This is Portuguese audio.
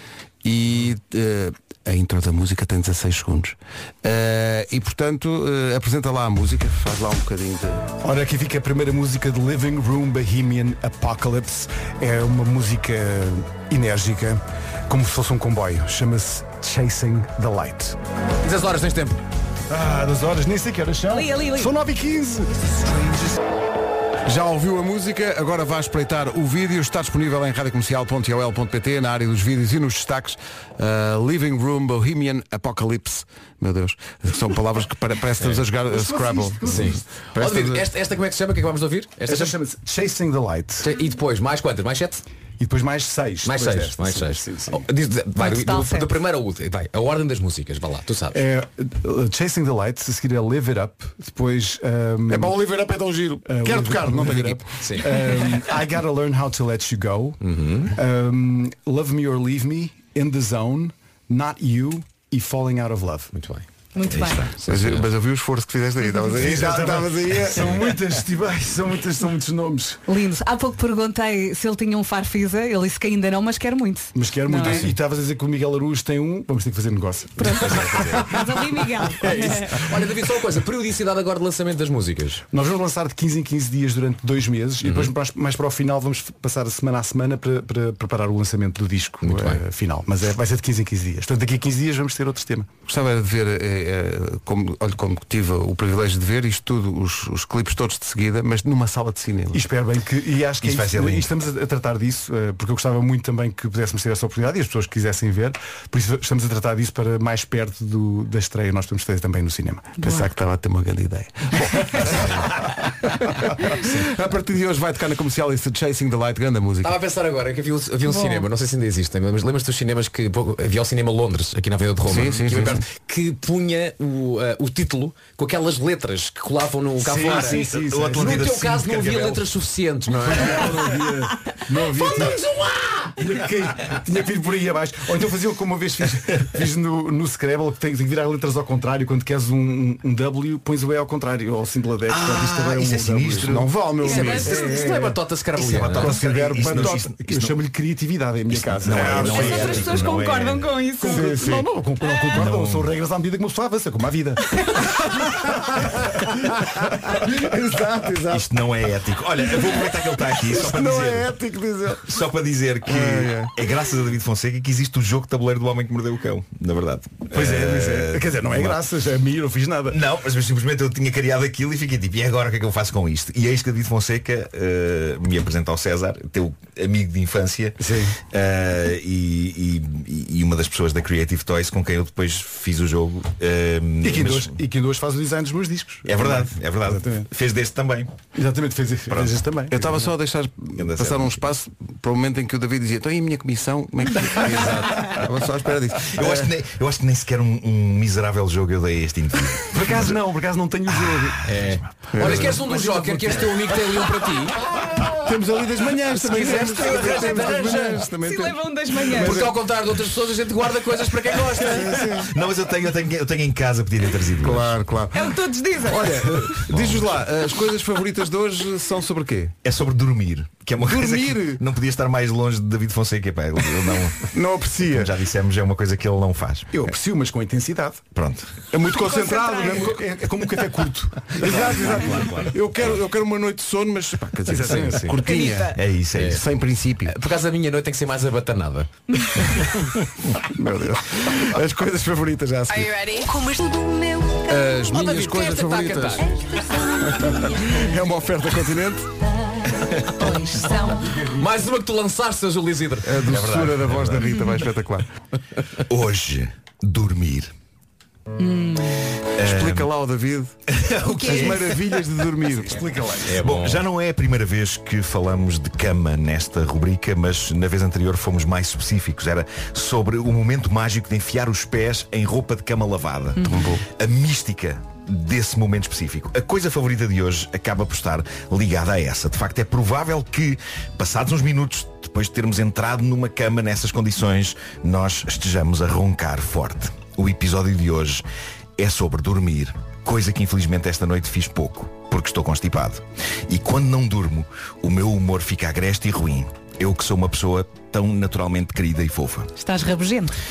e uh, a intro da música tem 16 segundos. Uh, e portanto, uh, apresenta lá a música, faz lá um bocadinho de. Ora, aqui fica a primeira música de Living Room Bohemian Apocalypse. É uma música enérgica, como se fosse um comboio. Chama-se Chasing the Light. 16 horas, tens tempo. Ah, das horas, nem sei que horas são. Ali, ali, ali. São 9 e 15 Já ouviu a música, agora vai espreitar o vídeo, está disponível em radiocomercial.ol.pt na área dos vídeos e nos destaques. Uh, Living Room Bohemian Apocalypse. Meu Deus, são palavras que pare- parece que estamos a jogar uh, Scrabble. assim, Sim. Ó, Parece David, que- esta, esta como é que se chama? O que é que vamos ouvir? Esta, Esta chama-se Chasing the Light. E depois, mais quantas? Mais sete? E depois mais 6. Mais seis. Mais seis. Oh, diz- Vai, No do, total do, sete. do primeiro ao último. Vai, a ordem das músicas, vá lá, tu sabes. É uh, Chasing the Light, a seguir é Live It Up, depois um, É para o Oliver Up é tão giro. Uh, Quero Live- tocar, não Live tenho aqui. It Up. Sim. Um, I Gotta Learn How to Let You Go. Uhum. Um, Love Me or Leave Me, In the Zone, Not You e Falling Out of Love. Muito bem. Muito bem. Mas, eu- mas eu vi o esforço que fizeste aí. Estavas aí, já estavas aí. é. São muitas, Tibais, são muitas, são muitos nomes. Lindo. Há pouco perguntei se ele tinha um farfisa, ele disse que ainda não, mas quer muito. Mas quero Não muito. é? E estavas a dizer que o Miguel Araújo tem um, vamos ter que fazer negócio. Mas ali Miguel. É Olha, David, só uma coisa, periodicidade agora de lançamento das músicas. Nós vamos lançar de 15 em 15 dias durante dois meses Uhum. e depois mais, mais para o final vamos f- passar a semana a semana para, para preparar o lançamento do disco eh, final. Mas é, vai ser de 15 em 15 dias. Portanto, daqui a 15 dias vamos ter outro tema. Gostava era de ver, eh, eh, como, olha, como tive o privilégio de ver isto tudo, os, os clipes todos de seguida, mas numa sala de cinema. E espero bem que. E acho que Isso é vai ser lindo. e estamos a, a tratar disso, eh, porque eu gostava muito também que pudéssemos ter essa oportunidade e as pessoas que quisessem ver. Por isso estamos a tratar disso para mais perto do- da estreia nós podemos fazer também no cinema. Pensar que estava a ter uma grande ideia. Bom. a partir de hoje vai tocar na comercial esse Chasing the Light, grande música. Estava a pensar agora que havia, um- havia um cinema, não sei se ainda existem, mas lembras-te dos cinemas que pô, havia o cinema Londres, aqui na Avenida de Roma, Sim, sim, aqui bem sim, perto, que punha o, ah, o título com aquelas letras que colavam no cá fora. sim, sim, sim. O No Atlântida teu cinco, caso não havia Carcavel. letras suficientes, não é? Não havia Falta-nos um A! tinha, que- tinha que ir por aí abaixo. Ou então fazia como uma vez fiz, fiz no, no Scrabble, que tens que virar letras ao contrário. Quando queres um- um, um W, pões o E ao contrário. Ou o símbolo da X, portanto, isto também isso é um W. sinistro. Não vale, meu Isso, é, amigo. isso, isso não é batota Isso é scrabbliana. batota. Considero Isso não- patota. isso- isso Eu não- chamo-lhe criatividade em minha casa. não é- não Ah, As é outras ético, pessoas não é- concordam com isso. Sim, sim. Não, não, con- não concordam, são regras à medida que uma pessoa avança, como a vida. exato, exato. Isto não é ético. Olha, eu vou aproveitar que ele está aqui só para não dizer. é ético, diz ele. Só para dizer que é, graças a David Fonseca que existe o jogo de tabuleiro do homem que mordeu o cão, na verdade. Pois é, Eh, pois é. Quer dizer, não é uma- graças a mim, eu não fiz nada. Não, mas simplesmente eu tinha criado aquilo e fiquei tipo, e agora o que é que eu faço com isto? E eis que David Fonseca eh, me apresenta ao César, teu amigo de infância, eh, e, e- e uma das pessoas da Creative Toys com quem eu depois fiz o jogo. eh, E quem, mas- duas, e quem duas faz o design dos meus discos. É verdade, é verdade. Exatamente. Fez deste também. Exatamente, fez, fez este também. Eu estava só a deixar passar um espaço para o momento em que o David dizia, então e a minha comissão? Como é que fica?" Exato. Estava só à espera disso. Eh, Eu acho que nem, eu acho que nem sequer um, um miserável jogo eu dei a este indivíduo. Por acaso não, por acaso não tenho o jogo. Olha, queres um do Joker, queres teu amigo que tem ali um para ti? Temos ali das manhãs também. quiseres, temos, temos das manhãs também. Se Então- temos. levam das manhãs. Porque ao contrário de outras pessoas a gente guarda coisas para quem gosta. Não, mas eu tenho, eu tenho, eu tenho em casa pedir trazido. Claro, claro. É o que todos dizem. Olha, diz-nos lá, as coisas favoritas de hoje são sobre quê? É sobre dormir. Que é uma coisa que Dormir? não podia estar mais longe de David Fonseca. Pá, ele, ele não, Não aprecia. como já dissemos, é uma coisa que ele não faz. Eu aprecio, mas com intensidade. Pronto. É muito concentrado, Concentrado. não é? É como um café curto. Exato, exato. Claro, claro. Eu quero, eu quero uma noite de sono, mas pá, quer dizer, Sim, sem- sim. curtinha. É isso, é isso. Sem princípio. Por causa da minha noite tem que ser mais abatanada. Meu Deus. As coisas favoritas já a Are seguir. you ready? As minhas coisas favoritas. É uma oferta continente. Mais uma que tu lançaste, seu Júlio Isidro. É A doçura da voz da Rita vai espetacular. Hoje, dormir. Explica lá ao David as maravilhas de dormir. é Explica lá. É bom. já não é a primeira vez que falamos de cama nesta rubrica, mas na vez anterior fomos mais específicos. Era sobre o momento mágico de enfiar os pés em roupa de cama lavada. A mística desse momento específico. A coisa favorita de hoje acaba por estar ligada a essa. De facto, é provável que, passados uns minutos, depois de termos entrado numa cama nessas condições, nós estejamos a roncar forte. O episódio de hoje é sobre dormir, coisa que infelizmente esta noite fiz pouco, porque estou constipado. E quando não durmo, o meu humor fica agreste e ruim. Eu que sou uma pessoa tão naturalmente querida e fofa. Estás rabugento.